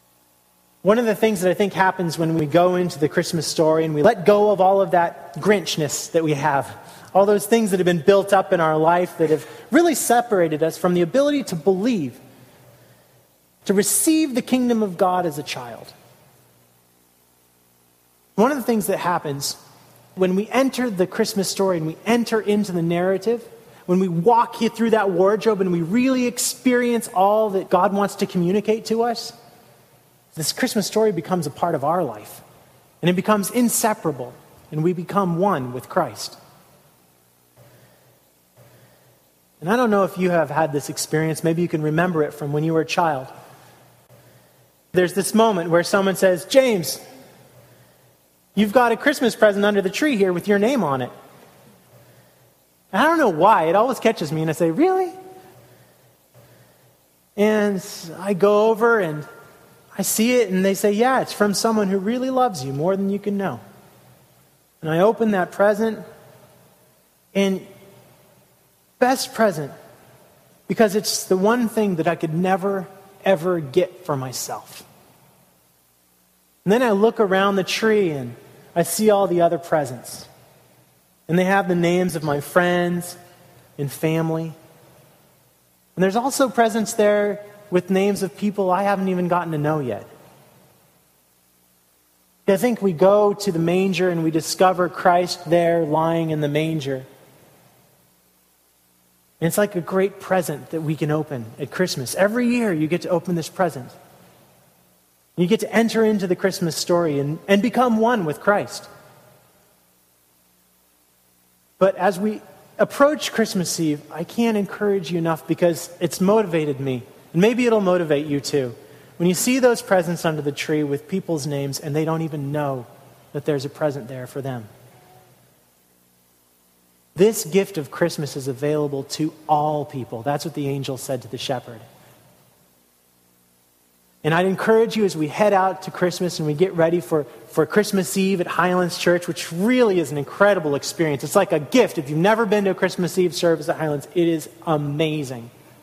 One of the things that I think happens when we go into the Christmas story and we let go of all of that Grinchness that we have, all those things that have been built up in our life that have really separated us from the ability to believe, to receive the kingdom of God as a child. One of the things that happens when we enter the Christmas story and we enter into the narrative, when we walk through that wardrobe and we really experience all that God wants to communicate to us, this Christmas story becomes a part of our life. And it becomes inseparable, and we become one with Christ. And I don't know if you have had this experience. Maybe you can remember it from when you were a child. There's this moment where someone says, James, You've got a Christmas present under the tree here with your name on it. And I don't know why. It always catches me, and I say, Really? And I go over and I see it, and they say, Yeah, it's from someone who really loves you more than you can know. And I open that present, and best present, because it's the one thing that I could never, ever get for myself. And then I look around the tree, and I see all the other presents. And they have the names of my friends and family. And there's also presents there with names of people I haven't even gotten to know yet. I think we go to the manger and we discover Christ there lying in the manger. And it's like a great present that we can open at Christmas. Every year you get to open this present. You get to enter into the Christmas story and, and become one with Christ. But as we approach Christmas Eve, I can't encourage you enough because it's motivated me. And maybe it'll motivate you too. When you see those presents under the tree with people's names and they don't even know that there's a present there for them. This gift of Christmas is available to all people. That's what the angel said to the shepherd. And I'd encourage you as we head out to Christmas and we get ready for, for Christmas Eve at Highlands Church, which really is an incredible experience. It's like a gift. If you've never been to a Christmas Eve service at Highlands, it is amazing.